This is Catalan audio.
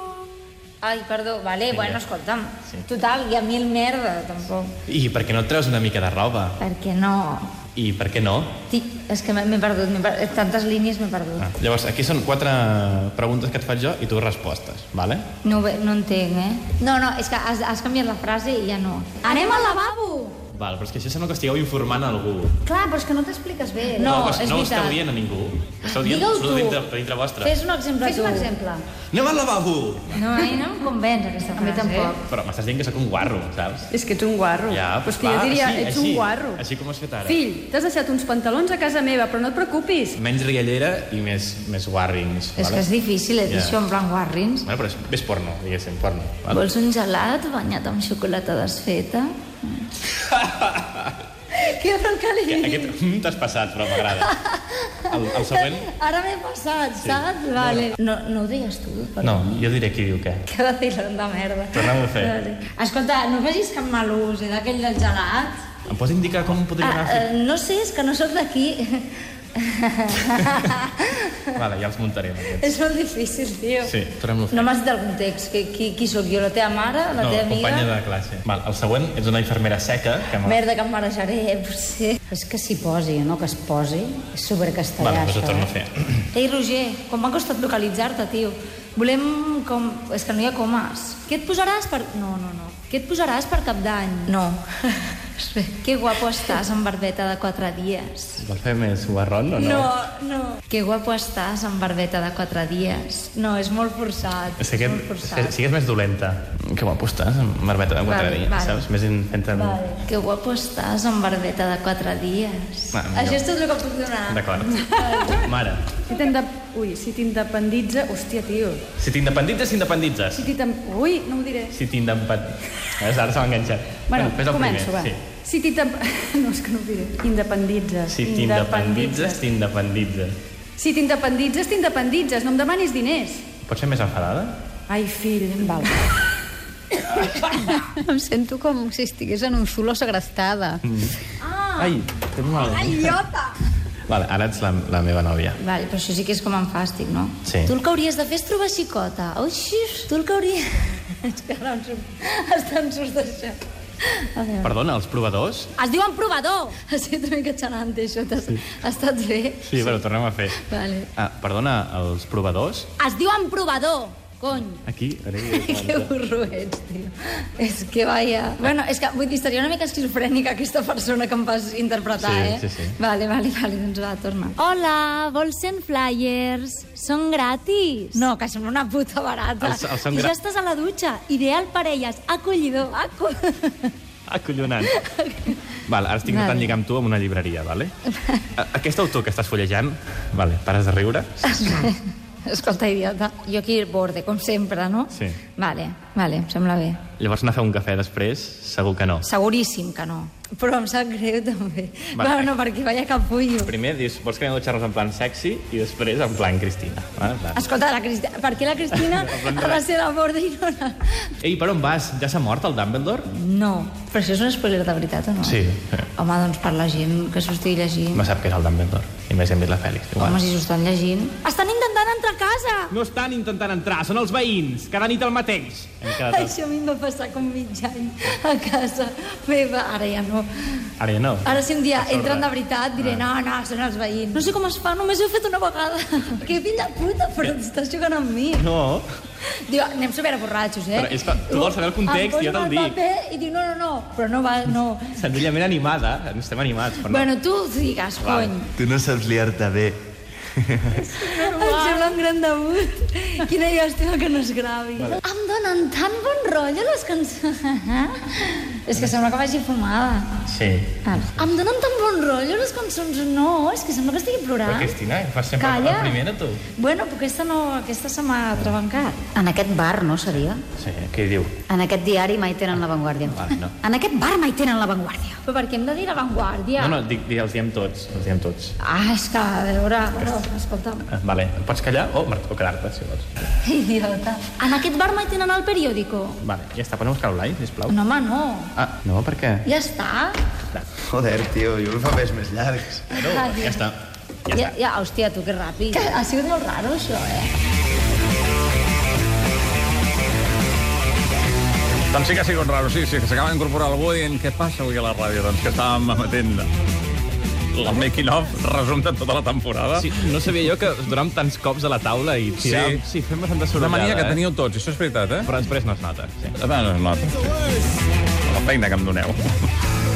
Ai, perdó, vale, bueno, escolta'm. Total, hi ha mil merda, tampoc. I per què no et treus una mica de roba? Perquè no... I per què no? Tic, és que m'he m'he perdut, m'he per... tantes línies m'he perdut. Ah, llavors, aquí són quatre preguntes que et faig jo i tu respostes, vale? No, ho ve- no entenc, eh? No, no, és que has, has canviat la frase i ja no. Anem al lavabo! Val, però és que això sembla que estigueu informant algú. Clar, però és que no t'expliques bé. No, no, és no ho veritat. esteu dient a ningú. Ho esteu dient Digue-ho tu. solo dintre, per dintre vostre. Fes un exemple Fes tu. un exemple. Anem al lavabo! No, a mi no em convenç aquesta frase. A mi tampoc. Però m'estàs dient que sóc un guarro, saps? És que ets un guarro. Ja, però és pues que clar, jo diria, així, ets així, un guarro. Així com has fet ara. Fill, t'has deixat uns pantalons a casa meva, però no et preocupis. Menys riallera i més, més guarrings, És que és difícil, eh, dir Ja. això en plan guarrins. Bueno, però és, és porno, diguéssim, porno. Val? Vols un gelat banyat amb xocolata desfeta? Què vol que li digui? Aquest mm, t'has passat, però m'agrada. El, el següent... Ara m'he passat, sí. saps? Vale. No, no ho deies tu, però... No, jo diré qui diu què. Que vacilón de merda. Tornem-ho a fer. Vale. Escolta, no facis cap mal ús, eh, d'aquell del gelat. Em pots indicar com podria Ah, anar? eh, no sé, és que no sóc d'aquí. Ah, fent? Vale, ja els muntarem, aquests. és molt difícil, tio. Sí, tornem-ho a fer. No m'has dit el context, que, qui, qui sóc jo, la teva mare, la teva amiga? companya de classe. Val, el següent és una infermera seca que... m'ha- Merda, que em marejaré, eh, potser. És que s'hi posi, no que es posi. És supercastellà, Vale, doncs ho això, torno eh? a fer. Ei, Roger, com m'ha costat localitzar-te, tio. Volem com... És que no hi ha comes. Què et posaràs per... No, no, no. Què et posaràs per cap d'any? No. que guapo estàs amb barbeta de quatre dies. Vols fer més guarron o Ah, no? no. Que guapo estàs amb barbeta de quatre dies. No, és molt forçat. És que aquest, molt és forçat. que, sí que és més dolenta. Que guapo estàs, amb barbeta de Vale, contrari, vale. saps? Més intenta... Vale. Que guapo estàs amb barbeta de quatre dies. Va, millor. Això és tot el que puc donar. D'acord. Mare, Si t'indep... Ui, si t'independitza... Hòstia, tio. si t'independitzes, s'independitzes. Si t'indep... Ui, no ho diré. Si t'independitzes... Ara se m'ha enganxat. Bueno, fes el començo, primer, va. Sí. Si t'indep... No, és que no ho diré. Independitzes. Si t'independitzes, t'independitzes. Si t'independitzes, t'independitzes. No em demanis diners. Pots ser més enfadada? Ai, fill. Val. Em sento com si estigués en un zulo segrestada. Ah. Ai, tens mal. Ai, idiota! Vale, ara ets la, la meva nòvia. Vale, però això sí que és com en fàstic, no? Sí. Tu el que hauries de fer és trobar xicota. Uixi, tu el que hauries... És que ara em surt... Està em surt d'això. A veure. Perdona, els provadors? Es diuen provador! Ha estat una mica xerante, això. T'has- Ha estat bé? Sí, però ho tornem a fer. Vale. Ah, perdona, els provadors? Es diuen provador, cony. Aquí? que burro ets, tio. És que vaia... Bueno, és que vull dir, estaria una mica esquizofrènica aquesta persona que em vas interpretar, Sí, eh? sí, sí. Vale, vale, vale, doncs va, torna. Hola, vols 100 flyers? Són gratis. No, que sembla una puta barata. Els- els són I gra- ja estàs a la dutxa. Ideal parelles. Acollidor. Acoll... Acollonant. Val, ara estic intentant Vale. lligar amb tu en una llibreria, vale? A- Aquest autor que estàs fullejant, vale, pares de riure? Escolta, idiota, jo aquí borde, com sempre, no? Sí. Vale, vale, em sembla bé. Llavors anar a fer un cafè després, segur que no. Seguríssim que no. Però em sap greu, també. Vale. Bueno, no, perquè vaya capullo. Primer dius, vols que anem a dutxar-nos en plan sexy i després en plan Cristina. Vale, vale. Escolta, la Cristi... per què la Cristina Doncs ha de ser la borda i no la... Ei, per on vas? Ja s'ha mort el Dumbledore? No, però això és un spoiler de veritat o no? Sí. Home, doncs per la gent que s'ho estigui llegint... No sap què és el Dumbledore. I més hem vist la Fèlix. Home, Igual. si s'ho estan llegint... Estan intentant entrar a casa! No estan intentant entrar, són els veïns. Cada nit el mateix. Hem quedat... els- Això a mi em va passar com mig any a casa meva. Ara ja no. Ara ja no. Ara si un dia entren de veritat Ah. diré no, no, són els veïns. No sé com es fa, només ho he fet una vegada. que fill de puta, però t'estàs jugant amb mi. No. Diu, anem superborratxos, eh? Però és que tu vols saber el context, Em poso jo te'l en dic. paper i diu, no, no, no, però no va, no. Senzillament animada. Estem animats, però Bueno, tu digues, cony. Tu no saps liar-te bé. Em sembla un gran debut. Quina llàstima que no es gravi. Vale. Em donen tan bon rotllo les cançons. és que sembla que vagi fumada. no. Sí. Ah. Em donen tan bon rotllo les cançons. No, és que sembla que estigui plorant. Però Cristina, eh? fas sempre Calla. la primera, tu. Bueno, però aquesta, no, aquesta se m'ha trebancat. En aquest bar, no seria? Sí, què diu? En aquest diari mai tenen l'avantguàrdia. Vale, no. En aquest bar mai tenen l'avantguàrdia. Però per què hem de dir l'avantguàrdia? No, no, dic, dic, els diem tots, els diem tots. Ah, és que, a veure, però, escolta'm. Ah, Vale, pots callar o, mar- o quedar-te, si vols. Idiota. En aquest bar mai tenen el periòdico? Vale, ja està, podem buscar l'online, sisplau. No, home, no. Ah, no, per què? Ja està. Joder, tio, jo vull papers més llargs. No, ja està. Ja, ja, ja hòstia, tu, que ràpid. Que ha sigut molt raro, això, eh? Doncs sí que ha sigut raro, sí, sí, que s'acaba d'incorporar algú dient què passa avui a la ràdio, doncs que estàvem emetent la making of resum de tota la temporada. Ah, Sí, no sabia jo que donàvem tants cops a la taula i tiràvem... Sí, sí fem bastanta És una sorollada, mania que eh? teníeu tots, això és veritat, eh? Però després no es nota. Sí. Bueno, es nota. La feina que em doneu.